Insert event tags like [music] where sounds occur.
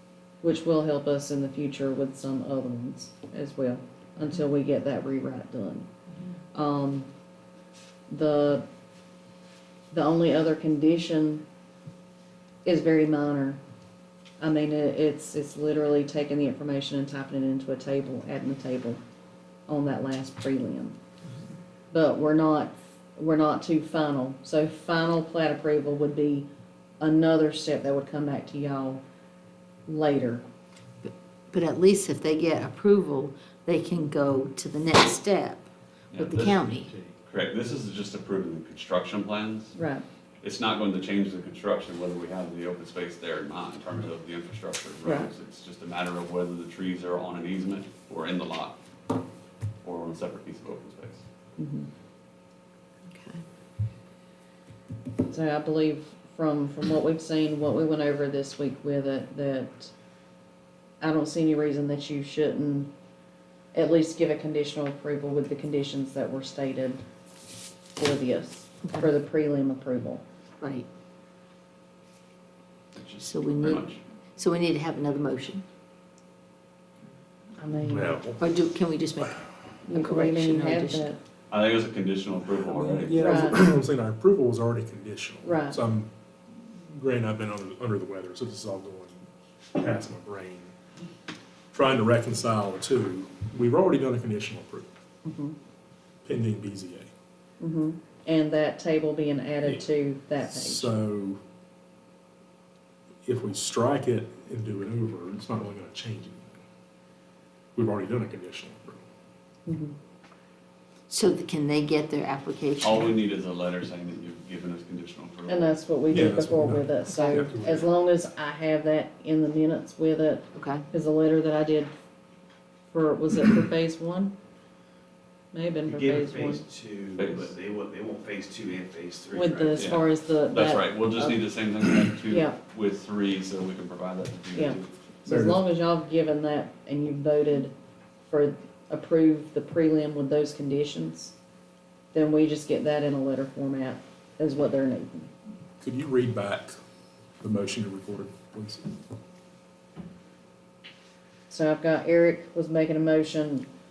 which will help us in the future with some other ones as well, until we get that rewrite done. Um, the, the only other condition is very minor. I mean, it, it's, it's literally taking the information and typing it into a table, adding the table on that last prelim. But we're not, we're not to final, so final plat approval would be another step that would come back to y'all later. But at least if they get approval, they can go to the next step with the Yeah, this- county. Correct, this is just approving the construction plans. Right. It's not going to change the construction, whether we have the open space there or not, in terms of the infrastructure of Right. roads. It's just a matter of whether the trees are on an easement or in the lot, or on a separate piece of open space. Mm-hmm. Okay. So I believe from, from what we've seen, what we went over this week with it, that I don't see any reason that you shouldn't at least give a conditional approval with the conditions that were stated for this, for the prelim approval. Right, It's just So we Pretty need- much, so we need to have another motion, I mean, Well, or do, can we just make, you can correction even or have addition. that, I think it was a conditional approval already. yeah, I'm [clears throat] saying our approval was already conditional. Right. So I'm, granted, I've been under, under the weather, so this is all going past my brain. Trying to reconcile the two, we've already done a conditional approval. Mm-hmm. Pending BZA. and that table being added to that page. So if we strike it and do it over, it's not really gonna change anything. We've already done a conditional approval. Mm-hmm. so that can they get their application? All we need is a letter saying that you've given us conditional And approval. that's what we Yeah, did that's before what we with it, so Yeah. as long as I have that in the minutes with it, Okay, is a letter that I did for, was it for phase one? May have been You for gave it phase phase one. two, Phase- but they want, they want phase two and phase three, With right? the, as Yeah. far as the. That's that- right, we'll just need the same thing with two, Yeah. with three, so we can provide that to Yeah. DOT. So as long as y'all have given that and you voted for, approve the prelim with those conditions, then we just get that in a letter format is what they're needing. Could you read back the motion you recorded, please? So I've got Eric was making a motion,